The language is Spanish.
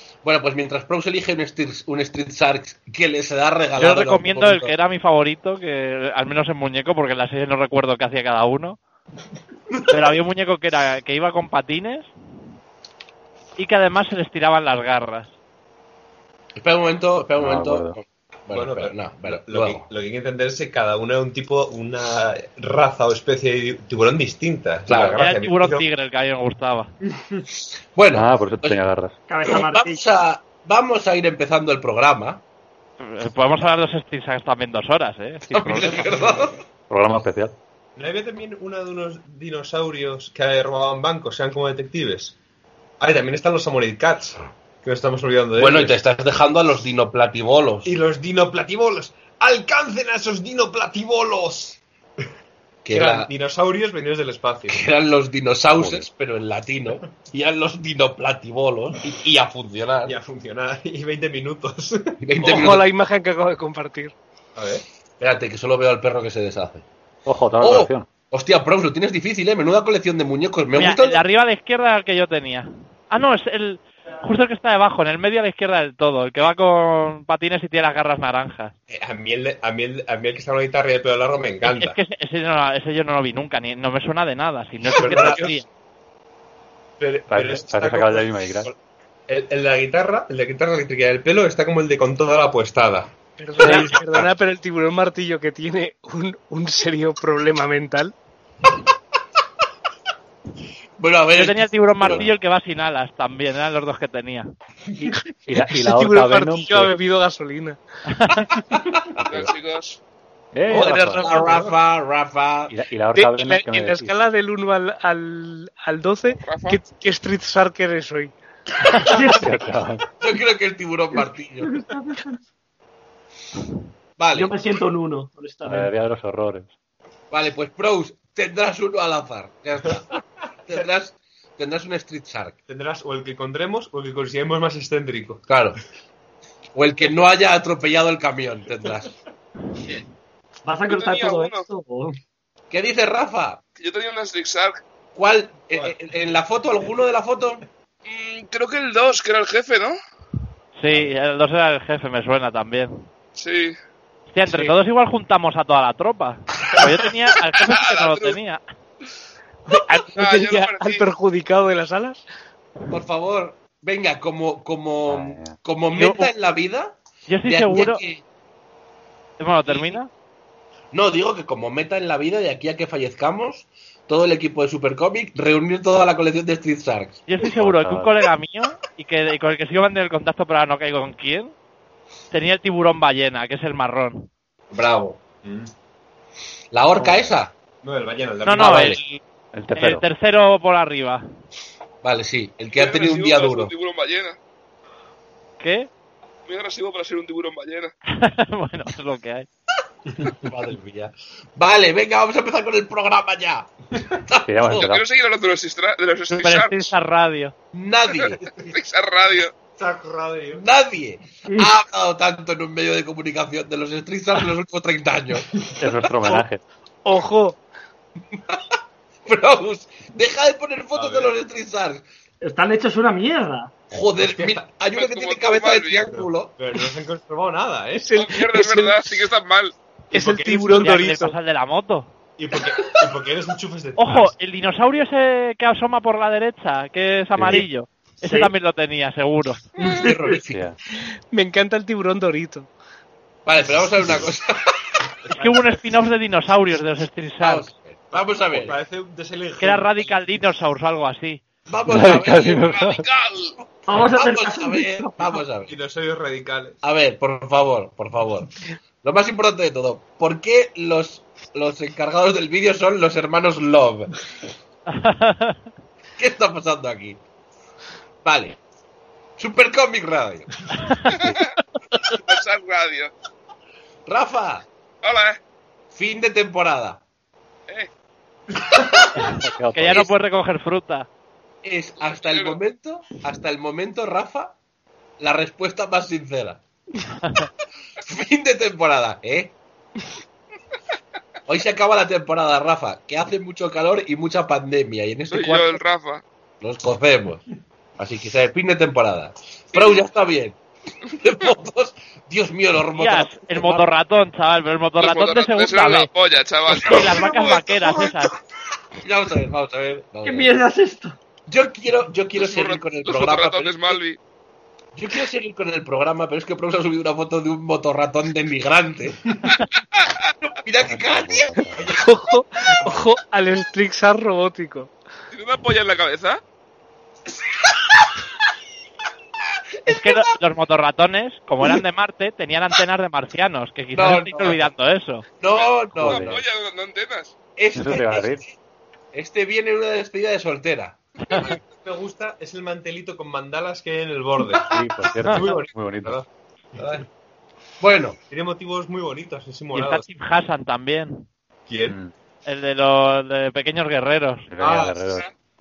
Bueno, pues mientras Bros elige un Street, un Street Sharks que les da regalado... yo en algún recomiendo el momento. que era mi favorito, que al menos en muñeco, porque en la serie no recuerdo qué hacía cada uno. Pero había un muñeco que era que iba con patines y que además se les tiraban las garras. Espera un momento, espera un No me momento. acuerdo. Bueno, pero, pero no, pero lo, que, luego. lo que hay que entender es que cada uno es un tipo, una raza o especie de tiburón distinta. Claro, La Era gracia, el tiburón pero- tigre el que a mí me gustaba. Bueno, Ah, por eso pues tenía garras. Cabeza martillo. vamos, a, vamos a ir empezando el programa. Eh, Podemos hablar de los Street Sharks también dos horas, ¿eh? Sin problema. ¿verdad? Programa especial. ¿No había también una de unos dinosaurios que robaban bancos, sean como detectives? Ah, y también están los Samurai Cats, que nos estamos olvidando de Bueno, y ellos. te estás dejando a los dinoplatibolos. Y los dinoplatibolos. ¡Alcancen a esos dinoplatibolos! Que, Que eran era- dinosaurios venidos del espacio. que eran los dinosauses, pero en latino. Y eran los dinoplatibolos. Y, y a funcionar. Y a funcionar. Y 20 minutos. 20 Ojo a minutos. la imagen que acabo de compartir. a ver. Espérate, que solo veo al perro que se deshace. Ojo, otra Oh. relación. Hostia, Prox, lo tienes difícil, ¿eh? Menuda colección de muñecos. Me Mira, gusta el de arriba a la izquierda era el que yo tenía. Ah, no, es el justo el que está debajo, en el medio a la izquierda del todo, el que va con patines y tiene las garras naranjas. Eh, A mí el, de- a mí el, a mí el que está con la guitarra y el pelo largo me encanta. Es que ese, ese yo no, ese yo no lo vi nunca, ni no me suena de nada, si Pues no es Pero que no, te Dios. ría. Pero- pero Parece este parece está sacar como- de Minecraft. el, el de la guitarra, el de la guitarra eléctrica y el pelo está como el de con toda la apuestada. Perdona, perdona, pero el tiburón martillo que tiene un, un serio problema mental. Bueno, a ver. Yo es- tenía el tiburón martillo el que va sin alas también, eran los dos que tenía. Y la, y Ese la horca tiburón Venom. martillo ha bebido gasolina. que- ¡Eh, Joder, Rafa! Rafa, Rafa, Rafa. Y la, y la De- horca en, Venom Eh, la, que me en la decís. escala del 1 al, al, al 12, ¿qué, qué Street Shark eres hoy? Hostia, chaval. Yo creo que el tiburón martillo. Vale. Yo me siento un uno, La honestamente. galería de los horrores. Vale, pues Pros, tendrás uno al azar. Ya está. tendrás, tendrás un Street Shark. Tendrás o el que encontremos o el que consideremos más excéntrico. Claro. O el que no haya atropellado el camión, tendrás. ¿Vas a cortar tenía todo uno. esto? o- ¿Qué dice Rafa? Yo tenía un Street Shark. ¿Cuál? Eh, eh, ¿En la foto? ¿Alguno de la foto? Mm, creo que el 2, que era el jefe, ¿no? Sí, el dos era el jefe, me suena también. Sí. Hostia, entre Sí. todos igual juntamos a toda la tropa. Pero yo tenía al jefe sí que no lo tenía. ¿Al, Ah, yo lo perdí. al perjudicado de las alas? Por favor, venga, como, como, Vaya. como Yo- meta en la vida. Yo estoy de aquí a seguro. que- Bueno, termina. no, digo que como meta en la vida, de aquí a que fallezcamos, todo el equipo de Supercomic, reunir toda la colección de Street Sharks. Yo estoy seguro de que un colega mío, y que y con el que sigo manteniendo el contacto, pero ahora no caigo con quién, tenía el tiburón ballena, que es el marrón. Bravo. Mm. La orca esa. No, el ballena, el de No, arriba. no, vale. el, El el tercero. tercero por arriba. Vale, sí, el que ha Muy tenido un agresivo día para ser duro. Un tiburón ballena. ¿Qué? Muy agresivo para ser un tiburón ballena. bueno, es lo que hay. Madre mía. Vale, venga, vamos a empezar con el programa ya. Que ya hemos Yo empezado. quiero seguir hablando de los Sistra- de los Pero es Sixers esa radio. Nadie, Radio. Saco radio. nadie ha hablado tanto en un medio de comunicación de los Street Sharks en los últimos 30 años. Es nuestro homenaje. Ojo, Bros, deja de poner fotos A de ver. los Street Stars. Están hechos una mierda. Joder, Hostia, mira, hay uno está que como tiene todo cabeza de mal, ya, triángulo. Pero no se han conservado nada, ¿eh? es el, Ah, mierda, es es el- verdad, sí que están mal. es el porque- tiburón Ya, ¿qué le dorito. pasa al de la moto? Y porque, y porque eres un chufes de Ah, Ojo, el dinosaurio ese que asoma por la derecha, que es amarillo. Ese Sí. también lo tenía, seguro. Hostia. Me encanta el tiburón dorito. Vale, pero vamos a ver una cosa. Es que hubo un spin-off de dinosaurios de los Street Vamos Sharks, Ah, a ver, Vamos a ver. Parece un deselegio. eh, que era Radical Dinosaurs o algo así. Vamos a ver. Radical. Vamos a hacer Vamos a ver. Vamos a ver. Dinosaurios radicales. A ver, por favor, por favor. Lo más importante de todo, ¿por qué los, los encargados del vídeo son los hermanos Love? ¿Qué está pasando aquí? Vale. Super Comic Radio. Sixers Radio. Rafa, Hola. fin de temporada. Eh, Se ha quedado Que ya todo. no puedes recoger fruta. Es Pues hasta el momento, hasta el momento, Rafa, la respuesta más sincera. fin de temporada, ¿eh? Hoy se acaba la temporada, Rafa, que hace mucho calor y mucha pandemia. Y en este soy cuarto yo, el Rafa. Nos cocemos. Así que se fin de temporada. Pro ya está bien. De motos, Dios mío, los Tías, motorratos. el motorratón, chaval, pero el motorratón de Los motorra- segunda eso es la vez. polla, chaval. Y las vacas vaqueras esas. Vamos a ver, vamos a ver. vamos ¿Qué a ver. mierda es esto? Yo quiero, yo quiero Los seguir motorra- con el los programa. pero motorratones es que- Malvi. yo quiero seguir con el programa, pero es que Pro ha subido una foto de un motorratón de migrante. Mira que cara, tío. Ojo, ojo al Strixar robótico. ¿Tiene una polla en la cabeza? Es que lo- los motorratones, como eran de Marte, tenían antenas de marcianos, que quizás No, estoy no. olvidando eso. No, no. Una Joder. polla, no- no antenas. Este, Eso te iba a decir. este, este viene en una despedida de soltera. Me gusta es el mantelito con mandalas que hay en el borde. Sí, por cierto. Muy Muy bonito. bonito. ¿verdad? ¿Verdad? Bueno, Tiene motivos muy bonitos, así Y está morados. Tim Hassan también, ¿Quién? Mm, el de los de pequeños guerreros, el Real Ah, Guerrero.